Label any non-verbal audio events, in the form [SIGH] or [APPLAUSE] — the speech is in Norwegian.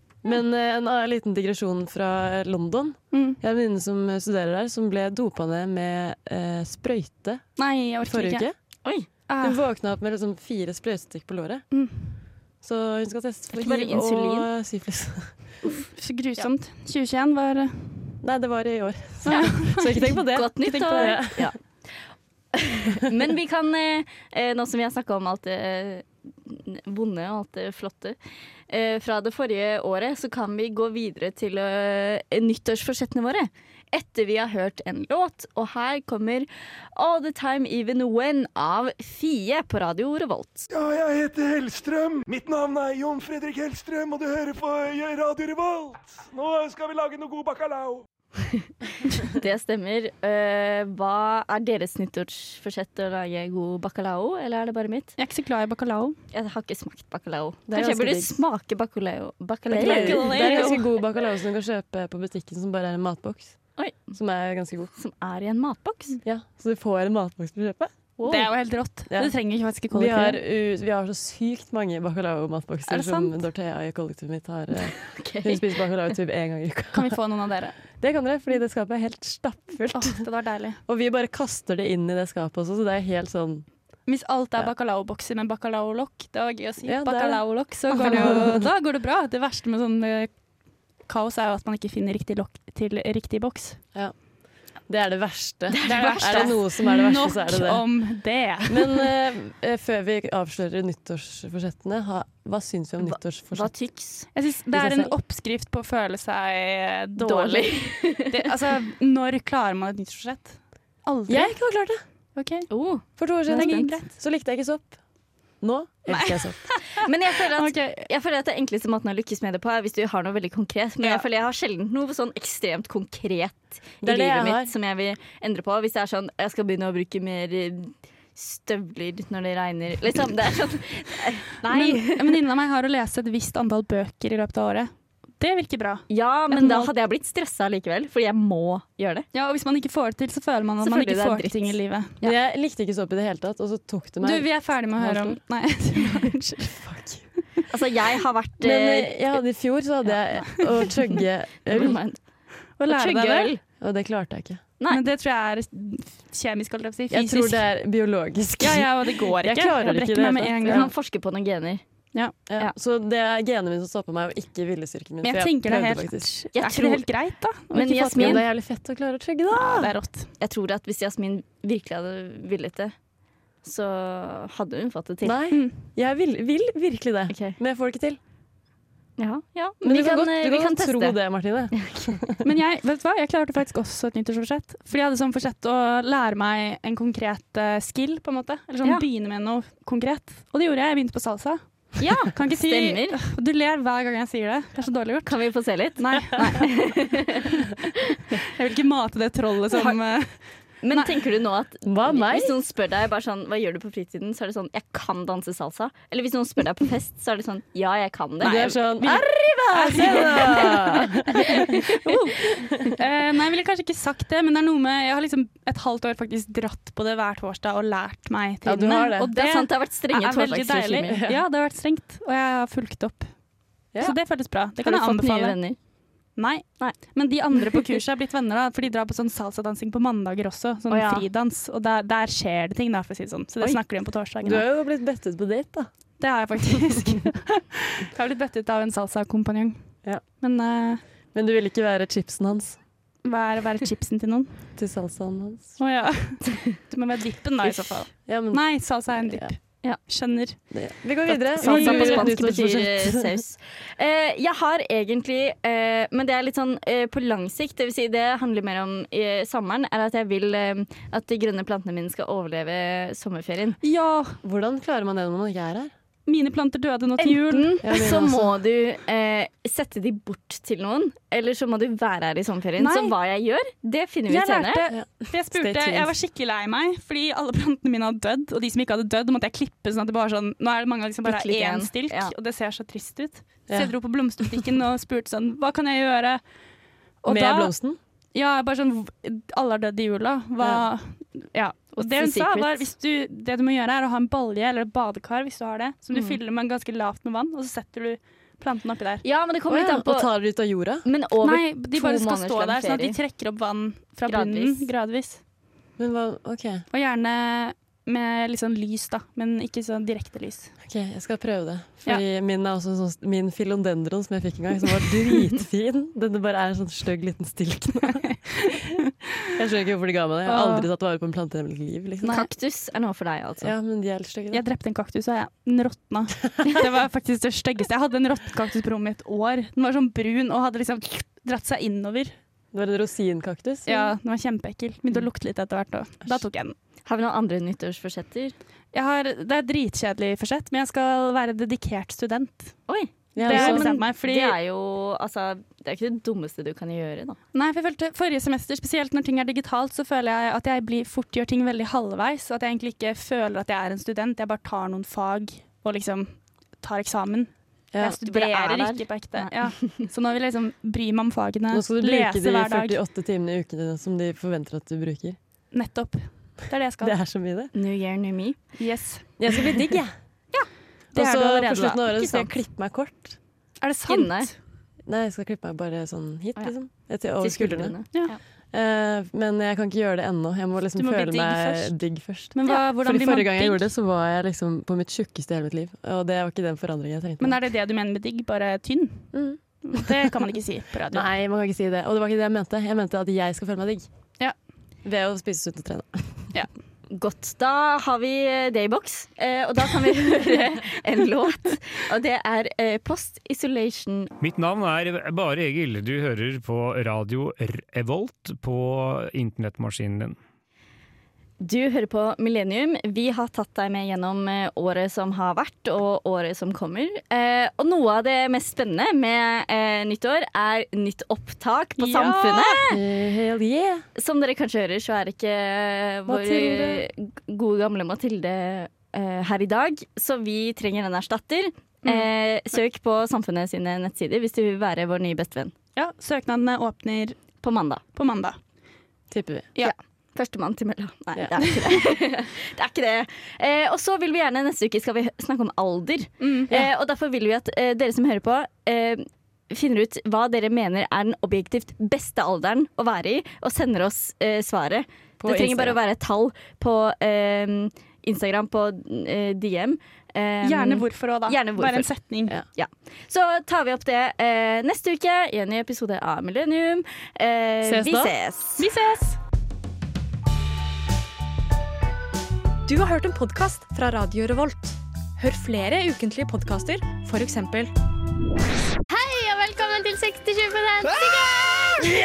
Men eh, en annen liten digresjon fra London. Mm. Jeg har en venninne som studerer der, som ble dopa ned med eh, sprøyte Nei, jeg i orker forrige ikke. uke. Hun Ah, våkna opp med liksom fire sprøytestikk på låret. Mm. Så hun skal teste for ikke bare hiv insulin. og syfilis. [LAUGHS] så grusomt. 2021 var eh, Nei, det var i år. Så, så ikke tenk på det. Godt nytt Ikke tenk på år! det. Ja. [LAUGHS] Men vi kan, eh, eh, nå som vi har snakka om alt det eh, vonde og alt det flotte eh, fra det forrige året, så kan vi gå videre til eh, nyttårsforsettene våre. Etter vi har hørt en låt, og her kommer All The Time Even When av Fie på radio Revolt. Ja, jeg heter Hellstrøm. Mitt navn er Jon Fredrik Hellstrøm, og du hører på Radio Revolt. Nå skal vi lage noe god bacalao. Det stemmer. Eh, hva er deres nyttårsforsett å lage god bacalao, eller er det bare mitt? Jeg er ikke så glad i bacalao. Jeg har ikke smakt bacalao. Det er Kanskje jeg ganske burde digg. smake bacalao. Bacalao. Det er en ganske god bacalao som du kan kjøpe på butikken, som bare er en matboks. Oi. Som er ganske god. Som er i en matboks. Ja, så du får en matboks på kjøpet. Wow. Det er jo helt rått. Ja. Det trenger ikke faktisk Vi har, kollektivet. uh, vi har så sykt mange Er bacalao-matbokser det som sant? Dorthea i kollektivet mitt har. eh, Ok. Hun spiser bacalao typ én gang i uka. Kan vi få noen av dere? Det kan dere, fordi det skapet er helt stappfullt. Mm. Åh, det var deilig. Og vi bare kaster det inn i det skapet også, så det er helt sånn Hvis alt er Ja. bacalaobokser med bacalaolokk, det var gøy å si, Ja, det er det. bacalaolokk, så går det jo, da går det bra. Det verste med sånn eh, kaos er jo at man ikke finner riktig lokk til riktig boks. Det er det verste. Det er det verste. Er det noe som er det verste, Nok så er det det. om det. Men eh, eh, før vi avslører nyttårsforsettene, ha, hva syns vi om Hva- Hva nyttårsforsett? tyks? Jeg synes det I seg er en selv. oppskrift på å føle seg eh, dårlig. Det, altså, når klarer man et nyttårsforsett? Aldri? Jeg ikke har klart det! Ok, Oh. For to år det er siden greit. så likte jeg ikke sopp. Nå elsker jeg [LAUGHS] sopp. Men jeg [LAUGHS] føler, at, Ok. jeg føler at det enkleste måten å lykkes med det på, er hvis du har noe veldig konkret. Men Ja. jeg føler jeg har sjelden noe sånn ekstremt konkret i Det er livet det jeg mitt har. som jeg vil endre på. Hvis det er sånn jeg skal begynne å bruke mer eh, støvler når det regner. Liksom, det er sånn Nei. Men en venninne av meg har å lese et visst antall bøker i løpet av året. Det virker bra. ja, men Jeg da må- hadde jeg blitt stressa likevel, fordi jeg må gjøre det. Ja, Og hvis man ikke får det til, så føler man at man Selvfølgelig, ikke det er får dritt. ting i livet. Men jeg likte ikke såpe i det hele tatt, og så tok det Du, meg vi er ferdig med å høre om Nei, [LAUGHS] unnskyld. Altså, jeg har vært Men eh, eh, jeg hadde i fjor så hadde jeg å [LAUGHS] chugge never øl, mind. Å lære deg Chugge det. øl. og det klarte jeg ikke. Nei. Men det tror jeg er kjemisk, holdt jeg på å si. Jeg tror Fysisk. det er biologisk. Ja, ja, og det går Jeg ikke. klarer det altså. ikke i brekker det meg med hele en Du gang. kan forske på noen gener. Ja, Ja. Så det er genene mine som stopper meg, og ikke viljestyrken min. Men for jeg tenker det er prøvde helt, faktisk. er ikke tror- det helt greit, da? å Men ikke få til Jasmin- Men det er jævlig fett å klare å chugge, da. det er rått. Jeg tror at hvis Jasmin virkelig hadde villet det, så hadde hun fått det til. Nei, jeg vil, vil virkelig det, Mm. Ok. men jeg får det ikke til. Ja, ja. Men, Men vi du kan, kan, godt, eh, du vi kan, kan tro teste. det, [LAUGHS] Martine. Men jeg, vet du hva? jeg klarte faktisk også et nyttårsforsett. Fordi jeg hadde som forsett å lære meg en konkret eh, skill, på en måte. Eller sånn Ja. begynne med noe konkret. Og det gjorde jeg. Jeg begynte på salsa. [LAUGHS] Ja, Kan ikke si stemmer. Du ler hver gang jeg sier det. Det er så dårlig gjort. Kan vi få se litt? Nei. jeg vil ikke mate det trollet som eh, [LAUGHS] Men tenker du nå at Hva, meg? hvis noen spør deg bare sånn, hva gjør du på fritiden, så er det sånn jeg kan danse salsa. Eller hvis noen spør deg på fest, så er det sånn ja, jeg kan det. Du er sånn Arriva! Se da! Eh, nei, jeg ville kanskje ikke sagt det, men det er noe med Jeg har liksom et halvt år faktisk dratt på det hver torsdag og lært meg Ja, du trinnene. har det. Og det er sant, det har vært strenge er veldig deilig. torsdagsregimer. Ja, det har vært strengt, og jeg har fulgt opp. Ja. Så det føltes bra. Det Har kan du jeg fått nye anbefale. venner? Nei. Nei. Men de andre på kurset er blitt venner, da, for de drar på sånn salsadansing på mandager også. Sånn Å, ja. fridans. Og der, der skjer det ting, da, for å si det sånn. Så det Oi. snakker de om på torsdagen. [LAUGHS] Du har jo blitt bedt ut på date, da. Det har jeg [LAUGHS] faktisk. jeg har blitt bøttet av en salsakompanjong. Ja. Men eh, Men du vil ikke være chipsen hans hva er å være chipsen til noen? til salsaen hans. Å ja. [LAUGHS] Du må være dippen, da, i så fall. Ja, men Nei, salsa er en dipp. Ja. Skjønner. det- vi går videre. Salsa Vi på går spansk videre. betyr eh, saus. Eh, jeg har egentlig, eh, men det er litt sånn eh, på lang sikt, det vil si det handler mer om eh, sommeren, er at jeg vil eh, at de grønne plantene mine skal overleve sommerferien. Ja, [LAUGHS] Hvordan klarer man det når man ikke er her? mine planter døde nå til jul. Enten Ja, det er så også. må du eh, sette de bort til noen, eller så må du være her i sommerferien. Nei. Så hva jeg gjør, det finner vi Jeg ut senere. lærte, for jeg Stay spurte, tuned. jeg var skikkelig lei meg, fordi alle plantene mine hadde dødd, og de som ikke hadde dødd, måtte jeg klippe, sånn at det bare sånn, nå er det mange liksom bare Bitte litt én igjen. stilk, Ja. og det ser så trist ut. Så Ja. jeg dro på blomsterbutikken og spurte sånn, hva kan jeg gjøre? Og Med da- blomsten? Ja, bare sånn, "Hvor- alle har dødd i jula. Hva, ja. Og What's det hun the sa secret? var, hvis du, det du må gjøre er å ha en balje eller et badekar, hvis du har det, som du Mm. fyller med ganske lavt med vann, og så setter du planten oppi der. Ja, men det kommer Å litt ja, an på Og tar det ut av jorda? Men over Nei, de to bare skal måneders stå lang der, sånn at de ferie. trekker opp vann fra Gradvis. bunnen gradvis. Men hva, ok, Og gjerne med litt sånn lys, da, men ikke sånn direkte lys. ok, jeg skal prøve det. Fordi min er også en sånn, min filondendron som jeg fikk en gang, som var [LAUGHS] dritfin. Den bare er en sånn stygg liten stilk nå. Jeg skjønner ikke hvorfor de ga meg det. Jeg har aldri tatt vare på en plante i mitt liv. Liksom. Kaktus er noe for deg, altså. Ja, men de er litt stygge. da. Jeg drepte en kaktus, og jeg, den råtna. [LAUGHS] Det var faktisk det styggeste. Jeg hadde en råttenkaktus på rommet i et år. Den var sånn brun og hadde liksom dratt seg innover. Det var en rosinkaktus. Ja, Den var kjempeekkel. Begynte å lukte litt etter hvert òg. Da tok jeg den. Har vi noen andre nyttårsforsetter? Jeg har, det er dritkjedelig forsett, men jeg skal være dedikert student. Oi! Ja, Det er Ja, så- bestemt men meg, fordi- Det er jo altså, det er ikke det dummeste du kan gjøre, da. Nei, for jeg følte Forrige semester, spesielt når ting er digitalt, så føler jeg at jeg blir fort gjør ting veldig halvveis. og At jeg egentlig ikke føler at jeg er en student, jeg bare tar noen fag og liksom tar eksamen. ja. jeg du bare er studerer der. ikke på ekte. Nei. Ja. Så nå vil jeg liksom bry meg om fagene, Nå skal du bruke eh, lese de hver dag. 48 timene i uken dine som de forventer at du bruker. Nettopp. Det er det jeg Det skal. er så mye, det. New year, new me. Yes. Jeg skal bli digg, jeg. Det Og er så det på allerede, slutten av da. året Ikke skal jeg sant? klippe meg kort. Er det sant? Inne. Nei, jeg skal klippe meg bare sånn hit, Å, ja. liksom. Jeg Til over Til skuldrene. skuldrene. Eh, men jeg kan ikke gjøre det ennå. Jeg må liksom Du må bli føle digg meg først. digg først. Men hva, hvordan Fordi blir man Forrige gang jeg digg? gjorde det, så var jeg liksom på mitt tjukkeste i hele mitt liv. Og det var ikke den forandringen jeg trengte. Men er det det du mener med digg, bare tynn? Mm. Det kan man ikke si på radio. Nei, man kan ikke si det. Og det var ikke det jeg mente. Jeg mente at jeg skal føle meg digg. Ja. Ved å spise sunt og trene. Godt. Da har vi eh, det i boks, eh, og da kan [LAUGHS] vi høre en låt. Og det er eh, Post Isolation Mitt navn er Bare Egil. Du hører på radio Revolt på internettmaskinen din. Du hører på Millennium. Vi har tatt deg med gjennom eh, året som har vært, og året som kommer. Eh, og noe av det mest spennende med eh, nytt år er nytt opptak på Ja! Samfunnet. Hell yeah. Som dere kanskje hører, så er ikke eh, vår Mathilde. eh, gode gamle Mathilde eh, her i dag, så vi trenger en erstatter. Eh, søk på Samfunnet sine nettsider hvis du vil være vår nye bestevenn Ja, søknadene åpner på mandag. på mandag. Tipper vi. Førstemann til mølla. Nei, Ja. det er ikke [LAUGHS] det. det, er ikke det. Eh, og så vil vi gjerne neste uke skal vi hø- snakke om alder. Mm, Eh, og derfor vil vi at eh, dere som hører på, eh, finner ut hva dere mener er den objektivt beste alderen å være i, og sender oss eh, svaret. På det trenger Instagram. bare å være et tall på eh, Instagram, på eh, DM. Eh, Gjerne hvorfor òg, da. Gjerne hvorfor. Bare en setning. Ja. Så tar vi opp det eh, neste uke i en ny episode av Millennium. Eh, Ses vi da. ses. Vi ses! Du har hørt en podkast fra Radio Revolt. Hør flere ukentlige podkaster, f.eks. Hei og velkommen til 60-20